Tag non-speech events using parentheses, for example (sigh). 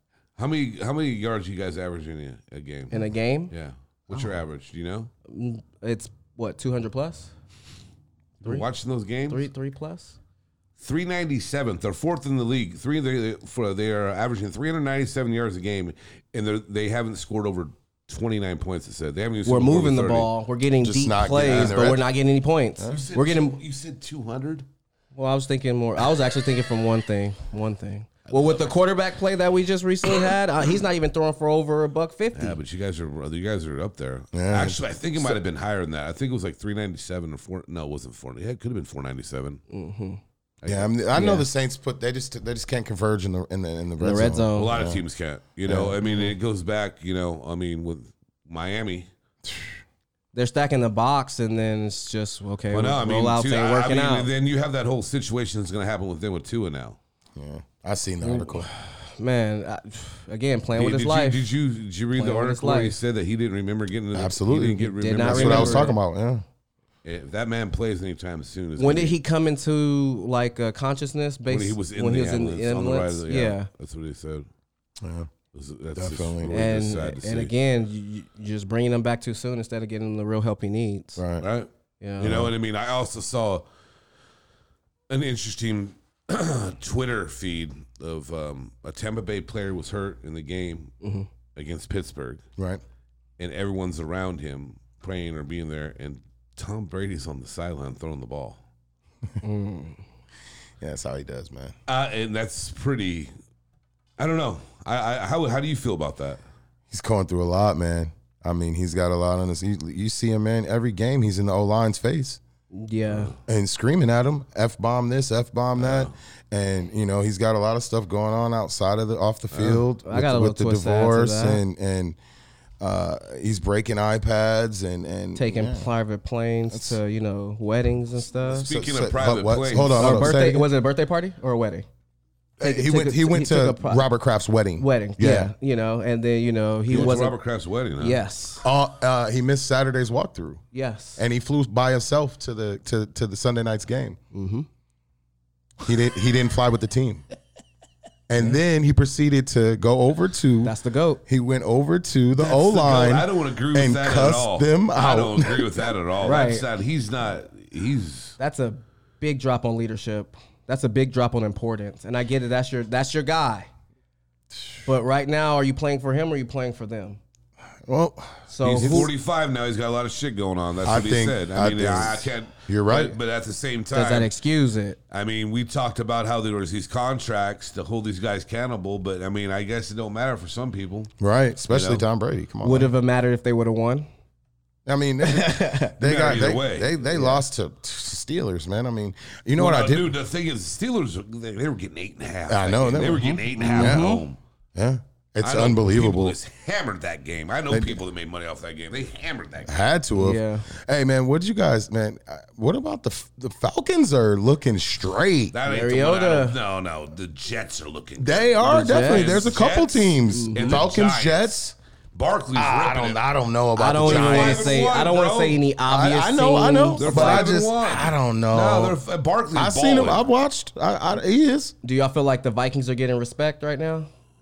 How many how many yards you guys average in a, a game? in a game, yeah. What's your average? Do you know? it's what 200 plus, Watching those games, three three plus. three ninety seventh. They're fourth in the league. Three they for they are averaging three hundred ninety seven yards a game, and they they haven't scored over twenty nine points. It said they haven't. Even We're scored over moving the 30. ball. We're getting Just deep not getting in plays, the but red- we're not getting any points. You said We're getting. two- You said two hundred. Well, I was thinking more. I was actually thinking from one thing. One thing. Well, with the quarterback play that we just (coughs) recently had, uh, he's not even throwing for over a buck fifty. (clears throat) Yeah, but you guys are you guys are up there. Yeah. Actually, I think it might have been higher than that. I think it was like three ninety seven or four. No, it wasn't four. Yeah, it could have been four ninety seven. Yeah, I, mean, I know the Saints put they just they just can't converge in the in the in the red, the red zone. A lot of teams can't. You know, I mean, it goes back. You know, I mean, with Miami. they're stacking the box, and then it's just okay. Well, no, I mean, rollouts too, ain't I- working I mean, out. Then you have that whole situation that's going to happen with them with Tua now. Yeah, Mm. I seen the article. Man, I, again, playing with did, his you, life. did you did you read Playing the with his article where he life. said that he didn't remember getting to the, Absolutely. he didn't get Did not remember- That's what I was talking remember about. Yeah. If that man plays anytime soon, it's when gonna did be- he come into like uh, consciousness? Based When he was in when the he was in the ambulance on the ride ambulance? of the- yeah. that's what he said. Yeah. That's- that's just Definitely. really just And sad and to see. again, you, you just bringing them back too soon instead of getting them the real help he needs. Right. right? Yeah. You know what I mean? I also saw an interesting (clears throat) Twitter feed of um, a Tampa Bay player was hurt in the game Mm-hmm. against Pittsburgh, Right. and everyone's around him praying or being there, and Tom Brady's on the sideline throwing the ball. Yeah, that's how he does, man. Uh, and that's pretty. I don't know. I, I how how do you feel about that? He's going through a lot, man. I mean, he's got a lot on his. You, you see him, man. Every game, he's in the O line's face Yeah. and screaming at him, "F bomb this, F bomb that," and you know he's got a lot of stuff going on outside of the off the field I got a with, with the little twist to add to divorce that. and and uh, he's breaking iPads and and Taking yeah. private planes to you know weddings and stuff. So- Speaking so- of private but what- planes, Hold on, Or hold on. say it birthday again. was it a birthday party or a wedding? he took went. a- he went he took to a pro- Robert Kraft's wedding. Wedding. Yeah. You know, and then you know he It was wasn't. Robert Kraft's wedding. Huh? Yes. Uh, uh, he missed Saturday's walkthrough, Yes. and he flew by himself to the to, to the Sunday night's game. Mm-hmm. He didn't. He didn't fly with the (laughs) team, and then he proceeded to go over to. That's the goat. he went over to the O That's the line. goat. I don't agree with and that at cussed all. them I out. don't agree with that at (laughs) all. Right. That's not, he's not. He's That's a big drop on leadership. That's a big drop on importance. And I get it. That's your that's your guy. But right now, are you playing for him or are you playing for them? (laughs) Well, So he's who- 45 now. He's got a lot of shit going on. That's I what he think- said. I I mean, think- I, I can't. You're right. But, but at the same time, does that excuse it? I mean, we talked about how there was these contracts to hold these guys accountable. But I mean, I guess it don't matter for some people. right, especially You know. Tom Brady. Come on, Would man. have mattered if they would have won? I (laughs) mean, they, they got either they, way. they they lost to Steelers, man. I mean, you know what Well, I did? Dude, the thing is, Steelers they, they were getting eight and a half. I know, they, they were were- getting eight and a half Yeah. at home. Yeah, it's I know People unbelievable. just hammered that game. I know people that made money off that game. They hammered that game. Had to have. Yeah. Hey man, what did you guys man? uh, What about the the Falcons are looking straight? That ain't the one I Mariota. don't- No, no, the Jets are looking. good. They are definitely. Jets. There's a couple Jets teams. and the Falcons, Giants. Jets. Barkley's Ah, I ripping don't. it. I don't know about. I don't the even want Giants. to say. I don't want to bro. say any I, obvious. I know. I know. They're teams. but I five and just. one. I don't know. No, they're Barkley. I've seen him. I've watched. I, I, he is. Do y'all feel like the Vikings are getting respect right now?